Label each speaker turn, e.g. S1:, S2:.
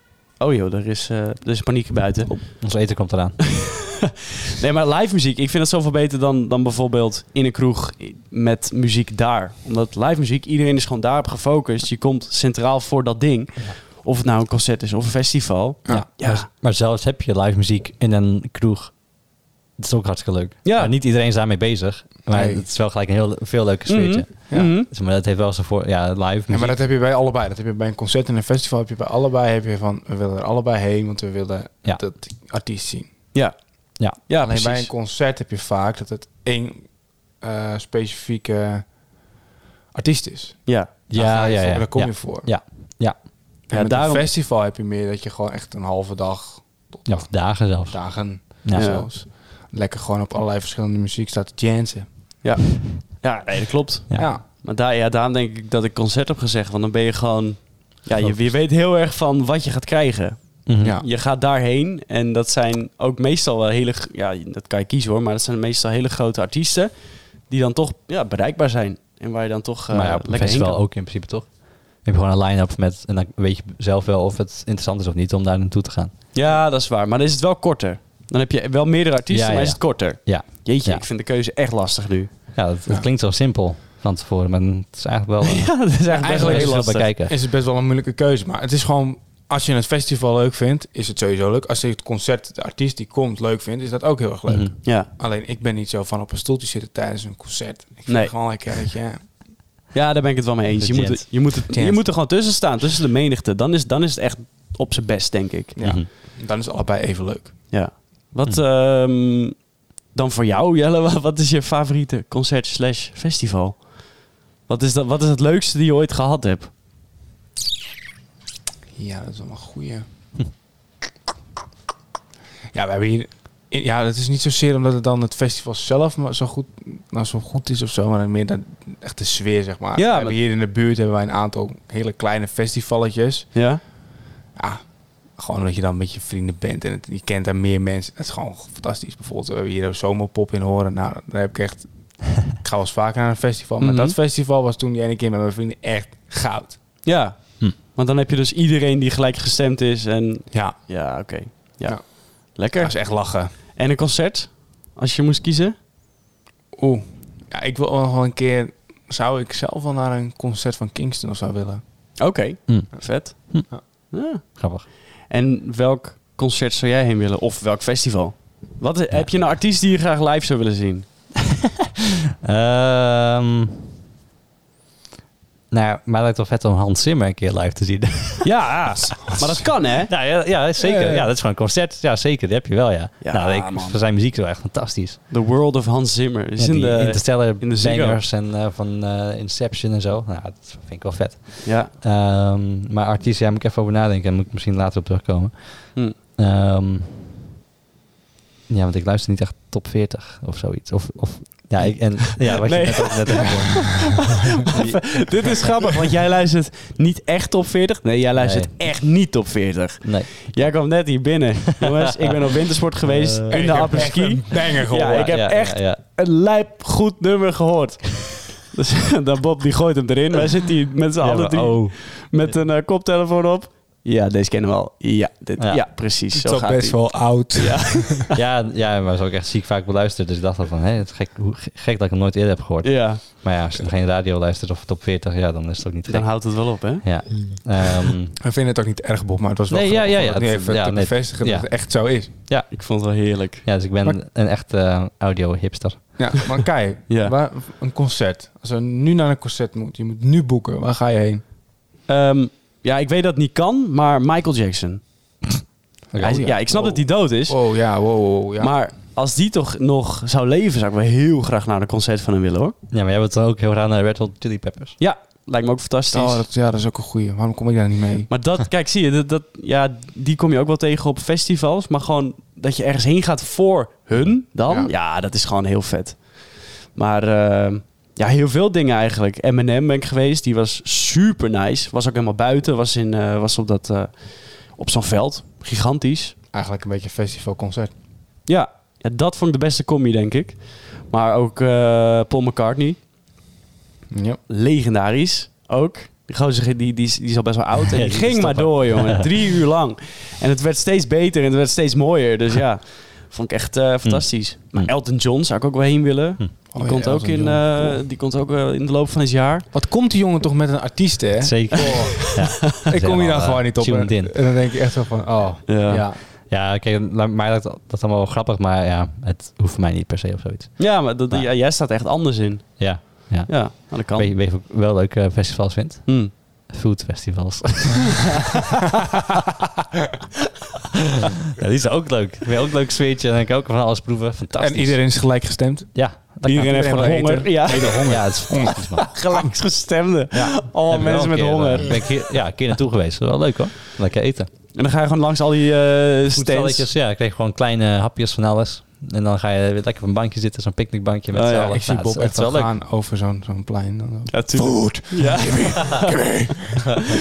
S1: Oh joh, er is, eh, er is paniek buiten.
S2: Ons eten komt eraan.
S1: Nee, maar live muziek. Ik vind het zoveel beter dan, dan bijvoorbeeld in een kroeg met muziek daar. Omdat live muziek, iedereen is gewoon daarop gefocust. Je komt centraal voor dat ding. Of het nou een concert is of een festival.
S3: Ja.
S1: Ja,
S2: Maar zelfs heb je live muziek in een kroeg. Dat is ook hartstikke leuk.
S1: Ja.
S2: Maar niet iedereen is daarmee bezig. Maar
S3: Nee.
S2: het is wel gelijk een heel le- veel leuke sfeertje.
S1: Mhm. Mhm.
S2: Dus, maar dat heeft wel zijn voor... Ja, live muziek.
S3: Ja, maar dat heb je bij allebei. Dat heb je bij een concert en een festival. Heb je bij allebei heb je van... We willen er allebei heen, want we willen
S2: Ja.
S3: dat die artiest zien.
S1: ja.
S2: Ja.
S1: ja
S3: Alleen
S1: precies.
S3: bij een concert heb je vaak dat het één eh, specifieke artiest is.
S1: Ja.
S3: Daar
S2: ja,
S3: ga je
S2: ja,
S3: voor-
S2: ja.
S3: Daar kom
S2: ja.
S3: je voor.
S2: Ja. Ja.
S3: En
S1: Ja,
S3: met
S1: daarom-
S3: een festival heb je meer dat je gewoon echt een halve dag tot
S2: Ja,
S3: ja.
S2: of dagen zelfs.
S3: dagen
S2: Ja.
S3: zelfs. Lekker gewoon op allerlei verschillende muziek staat te jansen.
S1: Ja, nee, dat klopt.
S2: Ja.
S3: Ja.
S1: Maar daar, ja, daarom denk ik dat ik concert heb gezegd. Want dan ben je gewoon... Ja, je, je weet heel erg van wat je gaat krijgen.
S2: Mhm.
S3: Ja.
S1: Je gaat daarheen en dat zijn ook meestal wel hele... g- Ja, dat kan je kiezen hoor, maar dat zijn meestal hele grote artiesten... die dan toch ja, bereikbaar zijn. En waar je dan toch eh,
S2: maar ja, op een
S1: lekker heen kan.
S2: festival ook in principe, toch? Dan heb je gewoon een line-up met... En dan weet je zelf wel of het interessant is of niet om daar naartoe te gaan.
S1: Ja, dat is waar. Maar dan is het wel korter. Dan heb je wel meerdere artiesten,
S2: Ja, ja,
S1: maar is
S2: ja.
S1: het korter.
S2: Ja.
S1: Jeetje,
S2: Ja.
S1: ik vind de keuze echt lastig nu.
S2: Ja, dat, dat
S3: Ja.
S2: klinkt zo simpel van tevoren. Maar het is eigenlijk wel...
S1: Ja, dat is eigenlijk,
S3: best wel
S1: heel
S2: heel lastig.
S1: lastig.
S2: Bekijken.
S3: Is het best wel een moeilijke keuze. Maar het is gewoon, als je het festival leuk vindt, is het sowieso leuk. Als je het concert, de artiest die komt, leuk vindt, is dat ook heel erg leuk.
S2: Mhm.
S1: Ja.
S3: Alleen ik ben niet zo van op een stoeltje zitten tijdens een concert. Ik vind
S1: Nee.
S3: het gewoon lekker dat je...
S1: ja, daar ben ik het wel mee eens. Je
S2: De
S1: moet,
S2: gent.
S1: het- je, moet het, je
S3: Gent.
S1: moet er gewoon tussen staan, tussen de menigte. Dan is, dan is het echt op zijn best, denk ik.
S3: Ja,
S2: Mhm.
S3: dan is allebei even leuk.
S1: Ja. Wat
S2: Hm.
S1: ehm, dan voor jou, Jelle, wa- wat is je favoriete concert slash festival? Wat is, dat, wat is het leukste die je ooit gehad hebt?
S3: Ja, dat is wel een goeie. Hm. Ja, we hebben hier... Ja, dat is niet zozeer omdat het dan het festival zelf maar zo goed, nou, zo goed is of zo, maar dan meer dan echt de sfeer, zeg maar.
S1: Ja,
S3: we hebben
S1: maar-
S3: hier in de buurt hebben wij een aantal hele kleine festivalletjes.
S1: Ja?
S3: Ja, gewoon omdat je dan met je vrienden bent en het, je kent daar meer mensen. Dat is gewoon fantastisch. Bijvoorbeeld, we hebben hier een zomerpop in horen. Nou, daar heb ik echt... Ik ga wel eens vaker naar een festival, maar
S1: Mhm.
S3: dat festival was toen die ene keer met mijn vrienden echt goud.
S1: Ja.
S2: Hm.
S1: Want dan heb je dus iedereen die gelijk gestemd is. En
S3: Ja,
S1: ja, oké. Ja.
S3: Ja.
S1: Lekker.
S3: dat is echt lachen.
S1: En een concert? Als je moest kiezen?
S3: Oeh. Ja, ik wil nog wel een keer... Zou ik zelf wel naar een concert van Kingston of zo willen?
S1: Oké,
S2: Hm.
S1: vet.
S2: Hm.
S1: Ja.
S2: Grappig.
S1: En welk concert zou jij heen willen? Of welk festival? Wat, Heb je een artiest die je graag live zou willen zien?
S2: Ehm nou, maar het lijkt wel vet om Hans Zimmer een keer live te zien.
S1: ja, maar dat kan hè?
S2: ja, ja, ja, zeker.
S3: Ja, ja.
S2: Ja, dat is gewoon een concert. Ja, zeker. Dat heb je wel, ja.
S1: Ja,
S2: nou, ik,
S1: man.
S2: zijn muziek is wel echt fantastisch.
S1: The World of Hans Zimmer. Die Is
S2: Ja,
S1: in
S2: die
S1: de,
S2: Interstellar
S1: in de Ziggo.
S2: bangers en eh, van eh, Inception en zo. Nou, dat vind ik wel vet.
S1: ja.
S2: Ehm, maar artiesten, ja, moet ik even over nadenken. Daar moet ik misschien later op terugkomen.
S1: Hm.
S2: Ehm, ja, want ik luister niet echt top 40 of zoiets. Of, of ja, ik, en, ja, wat
S1: Nee.
S2: je net, ook- net ook hoorde.
S1: Dit is grappig, want jij luistert niet echt top 40. Nee, jij luistert
S2: Nee.
S1: echt niet top 40.
S2: Nee.
S1: Jij kwam net hier binnen. Jongens, ik ben op wintersport geweest in
S2: Eh,
S3: Ik
S1: de
S3: heb echt
S1: apperski.
S3: een Banger gehoord.
S1: Ja, ik heb echt-
S2: Oh, Ja,
S1: Een lijp goed nummer gehoord. Dus dan Bob die gooit hem erin. Wij zitten hier met z'n
S2: Ja,
S1: allen
S2: maar-
S1: drie
S2: oh.
S1: met een eh, koptelefoon op. Ja, deze kennen we al. Ja, dit, ja.
S2: Ja.
S1: precies.
S3: Het
S1: Zo
S3: is ook
S1: gaat
S3: best
S1: die.
S3: wel oud.
S2: ja, ja, maar zo ook echt ziek vaak beluisterd. Dus ik dacht al van, hé, het is gek, hoe, gek dat ik hem nooit eerder heb gehoord.
S1: Ja,
S2: Maar ja, als je geen radio luistert of top 40, ja, dan is het ook niet
S1: dan
S2: gek.
S1: houdt het wel op, hè?
S2: Ja. Ehm,
S3: We vinden het ook niet erg, Bob, maar het was wel
S2: Nee, ja,
S3: grappig
S2: ja,
S3: om
S2: ja,
S3: het nu
S2: het-
S3: even
S2: ja,
S3: te
S2: nee,
S3: bevestigen
S2: ja.
S3: dat het echt zo is.
S1: Ik vond het wel heerlijk.
S2: ja, dus ik ben
S3: Maar-
S2: een echte eh, audio-hipster.
S3: Ja, maar kijk,
S1: Ja.
S3: waar, een concert. Als we nu naar een concert moet, je moet nu boeken. Waar ga je heen?
S1: Ehm, ja, ik weet dat het niet kan, maar Michael Jackson. Hij-
S3: ja.
S1: ja, ik snap dat hij dood is.
S3: Oh ja, wow, wow, ja.
S1: Maar als die toch nog zou leven, zou ik wel heel graag naar een concert van hem willen hoor.
S2: Ja, maar jij wordt dan ook heel raar naar Red Hot Chili Peppers.
S1: Ja, lijkt me ook fantastisch.
S3: oh, dat, ja, dat is ook een goeie. Waarom kom ik daar niet mee?
S1: Maar dat, kijk, zie je, dat, dat, ja, die kom je ook wel tegen op festivals. Maar gewoon dat je ergens heen gaat voor hun dan. Ja,
S3: Ja.
S1: dat is gewoon heel vet. Maar eh, ja, heel veel dingen eigenlijk. M&M ben ik geweest, die was super nice. Was ook helemaal buiten, was, in, eh, was op, dat, eh, op zo'n veld. Gigantisch.
S3: Eigenlijk een beetje een festivalconcert.
S1: Ja, ja, dat vond ik de beste combi, denk ik. Maar ook eh, Paul McCartney.
S3: Ja.
S1: legendarisch ook. Die gozer die, die, is- die is al best wel oud. En
S2: Ja,
S1: die
S2: die
S1: ging
S2: is
S1: maar
S2: top,
S1: door, jongen. Drie uur lang. En het werd steeds beter en het werd steeds mooier. Dus ja, vond ik echt eh, fantastisch. Maar
S2: Hm.
S1: Elton John zou ik ook wel heen willen. Die,
S3: Oh,
S1: komt,
S3: ja,
S1: ook
S3: Elton
S1: in,
S3: John.
S1: eh, die komt ook wel in de loop van het jaar.
S3: Wat komt die jongen toch met een artiest, hè?
S2: Zeker.
S1: Oh.
S2: Ja.
S3: Ik kom hier dan gewoon niet op. En,
S2: eh, tuned in.
S3: en dan denk ik echt zo van, oh, ja.
S1: ja.
S2: Ja, kijk, la- mij lijkt dat, dat allemaal wel grappig, maar ja, het hoeft voor mij niet per se of zoiets.
S1: Ja, maar dat,
S2: Ja.
S1: ja, jij staat echt anders in.
S2: Ja, ja.
S1: Ja, nou, dat kan.
S2: Weet je weet je wat ik wel leuke festivals vind?
S1: Hm.
S2: Food festivals. ja, die zijn ook leuk. Weer ook een leuk sfeertje en dan kan ik ook van alles proeven. Fantastisch.
S3: En iedereen is gelijk gestemd.
S2: Ja, dat
S1: Iedereen heeft
S3: iedereen
S1: gewoon
S3: wel
S1: honger.
S3: eten.
S1: Ja,
S2: honger. Ja, het is fantastisch, man.
S1: gelijksgestemde.
S2: Ja.
S1: Al mensen met honger.
S2: eh, ben ik hier, ja, een keer naartoe geweest. Dat was wel leuk, hoor. Lekker eten.
S1: En dan ga je gewoon langs al die eh stands.
S2: Voetballetjes, ja. Ik kreeg gewoon kleine hapjes van alles. En dan ga je weer lekker op een bankje zitten, zo'n picknickbankje met
S1: Oh
S2: z'n
S1: ja,
S2: allen.
S3: ik zie
S2: Ja, het
S3: Bob
S2: is
S3: echt
S2: wel
S3: wel
S2: leuk.
S3: gaan over zo'n zo'n plein. Dan
S1: Ja, tuurlijk. Ja.